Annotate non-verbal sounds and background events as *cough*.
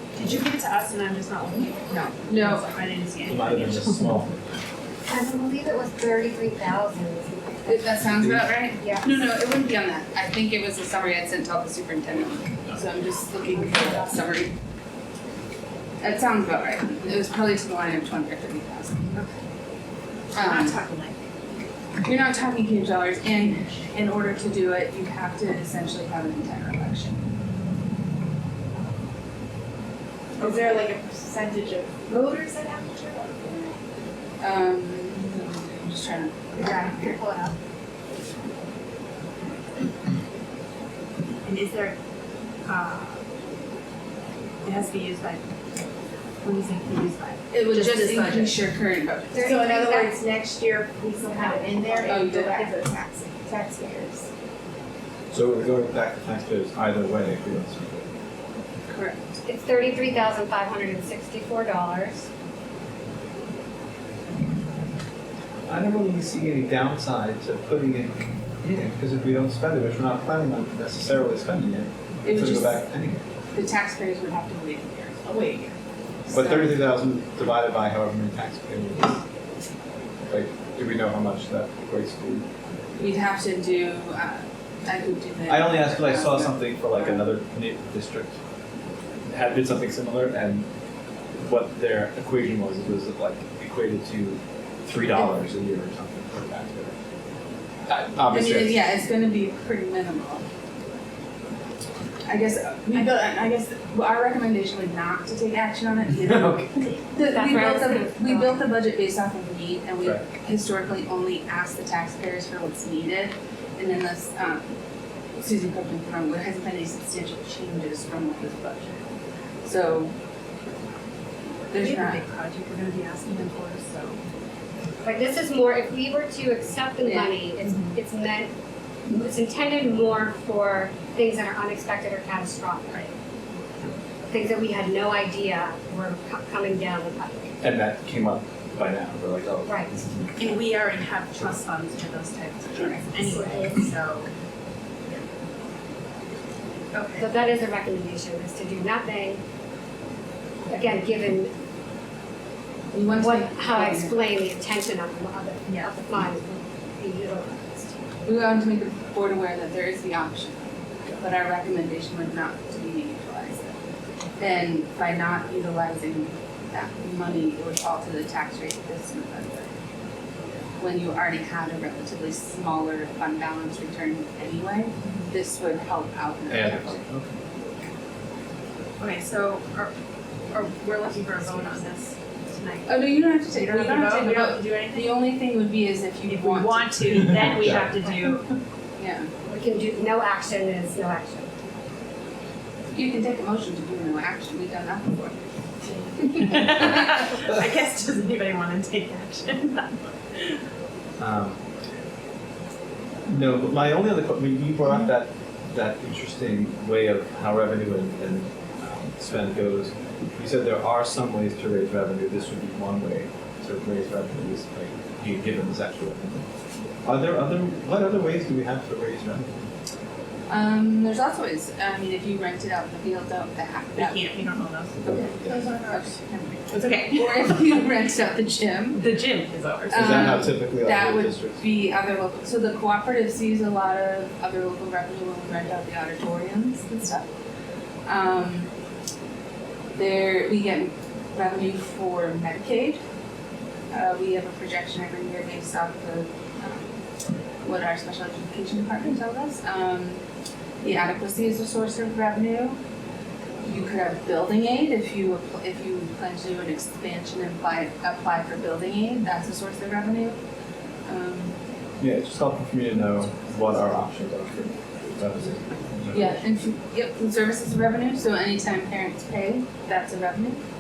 Did you give it to us and I'm just not looking? No. no, I didn't see It it. might have been just small. I believe it was thirty-three thousand. it- that sounds about right. Yeah. No, no, it wouldn't be on that. I think it was a summary I'd sent to all the superintendent, so I'm just looking for that summary. That sounds about right. It was probably to the line of twenty or thirty thousand. I'm Um, talking like. you're not talking huge dollars, and in order to do it, you have to essentially have an entire election. Is there like a percentage of voters that have to show up? Um, I'm just trying to Yeah, pull it out. And is there, uh, it has to be used by, what do you think be used by? It would Just just this budget. increase your current budget. So in other words, next year, we still have it in there Oh, you and go did. back to the tax, taxpayers. So we're going back to taxpayers either way if we don't spend it. Correct. It's thirty-three thousand five hundred and sixty-four dollars. I don't really see any downside to putting it in, because if we don't spend it, which we're not planning on necessarily spending it, It it's would gonna go just, back anyway. the taxpayers would have to wait a year. Oh, wait. So- But thirty-three thousand divided by however many taxpayers, like, do we know how much that equates to? You'd have to do, uh, I could do the. I only asked because I saw something for like another na- district had did something similar and what their equation was, it was like equated to three dollars a year or something per taxpayer. Uh, I mean, Obviously, yeah, it's gonna be pretty minimal. I guess, uh, we built, I guess, well, our recommendation would not to take action *laughs* on it either. Okay. The, That's we where I built was the, gonna we go. built the budget based off of need, and we Right. historically only ask the taxpayers for what's needed. And then this, um, Susan Cookman found there hasn't been any substantial changes from what was budgeted. So there's We have a not, big project we're gonna be asking them for, so. But this is more, if we were to accept the Yeah. money, it's, it's meant, it's intended more for things that are unexpected or catastrophic. Things that we had no idea were co- coming down the pipe. and that came up by now, we're like, oh. Right. And we already have trust funds for those types of things anyway, so. Okay. So that is a recommendation, is to do nothing. Again, given we want to. what, make- how I explain the intention of the, of the, of the fund being utilized. We want to make the board aware that there is the option, but our recommendation would not to be utilized. Then by not utilizing that money, it would fall to the tax rate this November. When you already had a relatively smaller fund balance return anyway, this would help out. in the And, budget. Okay, so are, are, we're looking for a vote on this tonight? Oh, no, you don't have to take, you We don't have to take a We don't have vote. to do anything? The only thing would be is if you If we want. want *laughs* to, then we have to do, to. Yeah, We can do, no action is no action. you can take a motion to do no action, we've done that before. *laughs* I guess, does anybody want to take action? Um, No, but my only other, que- I mean, you brought up that, Mm-hmm. that interesting way of how revenue and, and um, spend goes. You said there are some ways to raise revenue, this would be one way to raise revenue, is like, you give them this extra revenue. Are there other, what other ways do we have to raise revenue? Um, there's lots of ways. I mean, if you rented out the field, don't that We that. can't, we don't own those. Is It's okay. Or if you *laughs* rented out the gym, The gym is *laughs* ours. that how Um, typically that other would districts? be other local. So the cooperative sees a lot of other local revenue when we rent out the auditoriums and stuff. Um, there we get revenue for Medicaid. Uh, we have a projection every year based off the um, what our special education department tells us. Um, the adequacy is a source of revenue. You could have building aid if you, appl- if you plan to do an expansion and apply, apply for building aid, that's a source of revenue. Um, Yeah, it's just helpful for me to know what our options are for revenue. Yeah, and, f- yep, and services revenue, so anytime parents pay, that's a revenue.